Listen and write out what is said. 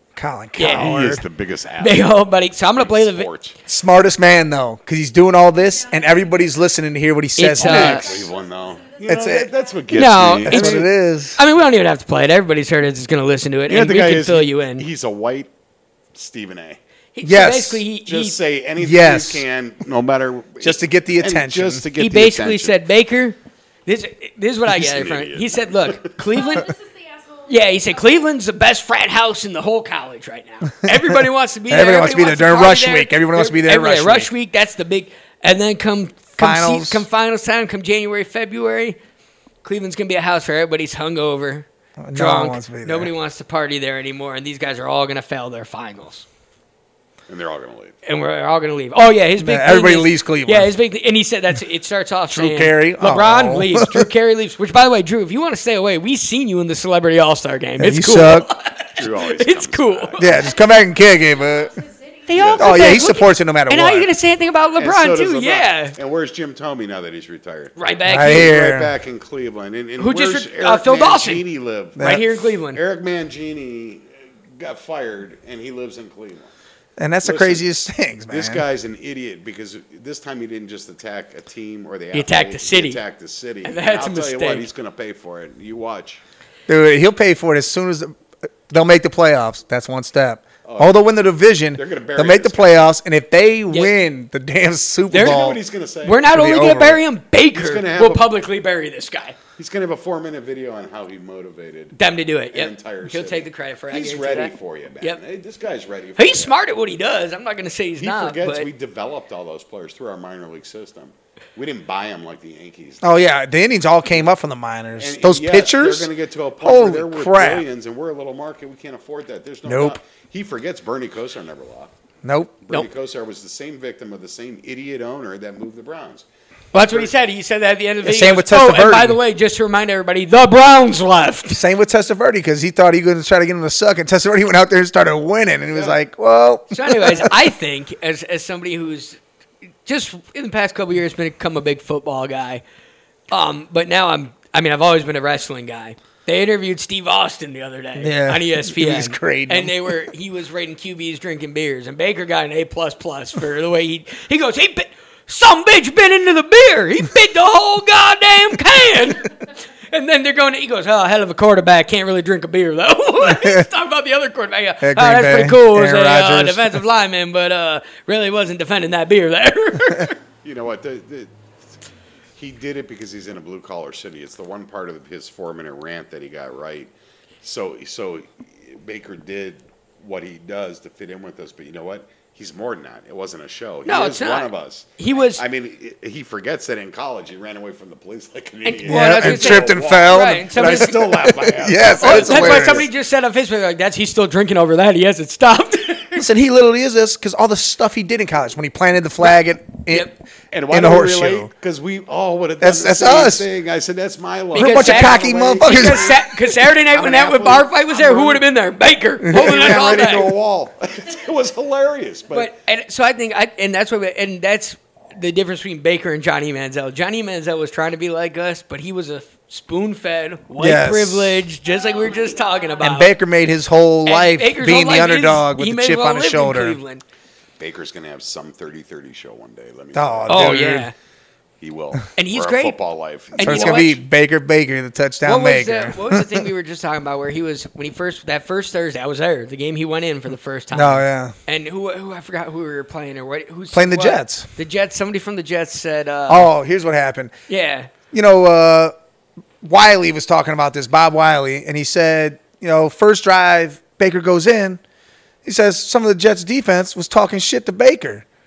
Colin Yeah. he Coward. is the biggest ass. Big old buddy. So I'm gonna play the. Vi- Sports. Smartest man though, because he's doing all this, and everybody's listening to hear what he says It's, uh, next. Cleveland, though. You That's know, it. that- that's what gets No, me. it's- That's what it is. I mean, we don't even have to play it. Everybody's heard it. Just gonna listen to it, You know what and the we guy can is? fill He- you in. He's a white Stephen A. He- so Yes. basically, he, Just he, say anything Yes. you can, no matter Just to get the and attention. Just to get he the basically attention. said, Baker, this, this is what I He's gathered an from it. idiot. He said, look, Oh, Cleveland. this is the asshole. Yeah, he said Cleveland's the best frat house in the whole college right now. Everybody wants to be there. Everybody wants to be there during party rush week. Everyone wants to be there Everybody- rush rush week. That's the big. And then come come se- Finals. come finals time, come January, February, Cleveland's gonna be a house where everybody's hungover, No one drunk. wants to be there. Nobody wants to party there anymore, and these guys are all gonna fail their finals and they're all gonna leave. and we're all going to leave. Oh yeah, his big. Yeah, thing everybody is- leaves Cleveland. Yeah, his big. Thing, and he said that's it. Starts off Drew saying, Carey? LeBron Aw. leaves. Drew Carey leaves. Which, by the way, Drew, if you want to stay away, we seen you in the Celebrity All Star game. Yeah, It's you cool. suck. Drew always It's comes cool. back. Yeah, just come back and kick it, but They all. Oh come yeah, back. he Look at- supports it no matter And how what. you going to say anything about And LeBron so does too? LeBron. Yeah, And where's Jim Tomey now that he's retired? right back Right here, here. Right back in Cleveland. And, and Who just where's re- Eric uh, Phil Dawson. Mangini live? right here in Cleveland. Eric Mangini got fired, and he lives in Cleveland. and that's the Listen, craziest things, man. This guy's an idiot because this time he didn't just attack a team or the He attacked the city. He attacked the city. And that's I'll a tell you what, mistake. he's going to pay for it. You watch. Dude, he'll pay for it as soon as they'll make the playoffs. That's one step. Although win the division, Oh, They're gonna bury they'll make the this guy. playoffs, and if they win the damn Super They're- You know Bowl, what he's going to say? We're not It'll be only going to over bury him. Baker gonna have will a- publicly bury this guy. He's going to have a four-minute video on how he motivated Them to do it. an Yep. entire He'll city. take the credit for it. I He's guarantee ready that. for you, man. Yep. Hey, This guy's ready. For He's you. smart at what he does. I'm not going to say he's He not. forgets but we developed all those players through our minor league system. We didn't buy them like the Yankees. oh yeah, the Indians all came up from the minors. And Those yes, pitchers, They're going to get to a point where Holy they're worth crap. billions, and we're a little market. We can't afford that. There's no Nope. doubt. He forgets Bernie Kosar never left. Nope. Bernie Nope. Kosar was the same victim of the same idiot owner that moved the Browns. Well, that's what he said. He said that at the end of the Yeah, video. same He with goes, oh, and Testaverde. by the way, just to remind everybody, the Browns left. Same with Testaverde because he thought he was going to try to get him to suck, and Testaverde went out there and started winning, and he was like, "Well, So, anyways, I think as as somebody who's just in the past couple years been become a big football guy, um, but now I'm. I mean, I've always been a wrestling guy. They interviewed Steve Austin the other day Yeah. on E ESPN. He's great. and they were he was rating QBs drinking beers, and Baker got an A plus plus for the way he he goes. He bit some bitch bit into the beer. He bit the whole goddamn can. And then they're going. To, he goes, "Oh, hell of a quarterback can't really drink a beer though." He's talking about the other quarterback. Yeah, At "Oh, that's Green pretty Bay, cool. As a Aaron uh, Rodgers." defensive lineman, but uh, really wasn't defending that beer there. You know what? The, the, he did it because he's in a blue collar city. It's the one part of his four minute rant that he got right. So so Baker did what he does to fit in with us. But you know what? He's more than that. It wasn't a show. He No, is it's not. one of us. He was- I mean, he forgets that in college he ran away from the police like an idiot. well, that's what yeah," and he tripped said. and fell." Right, and and I somebody- Still still laugh. laugh my ass. Yes, Oh, that's, that's why hilarious. somebody just said on Facebook, like, "That's he's still drinking over that. He hasn't stopped." Listen, he literally is this because all the stuff he did in college when he planted the flag at, in, Yep. And why in a do horseshoe. Because we oh, all would have done That's- the that's same us. thing. I said, that's my life. We're a bunch of Because cocky that's- motherfuckers. Because Saturday night when that an with bar athlete. fight was there, who would have been there? Baker holding us I'm all ready to day. a wall. it was hilarious. But and so I think I and that's what we, and that's the difference between Baker and Johnny Manziel. Johnny Manziel was trying to be like us, but he was a spoon-fed, white Yes. privileged, just like we were just talking about. And Baker made his whole And life Baker's being whole the life is- underdog he with the may chip well on his lived in shoulder. Cleveland. Baker's going to have some 30 30 show one day. Let me Oh, Oh dude. yeah, He will. And he's For a great. football life. And So you it's know gonna what? be Baker Baker, the touchdown was maker. The, what was the thing we were just talking about where he was when he first that first Thursday? I was there. The game he went in for the first time. Oh, yeah. And who who I forgot who we were playing or what who's Playing the what- Jets. The Jets. Somebody from the Jets said, uh, oh, here's what happened. yeah." you know, uh, Wiley was talking about this, Bob Wiley, and he said, you know, first drive, Baker goes in. He says some of the Jets defense was talking shit to Baker.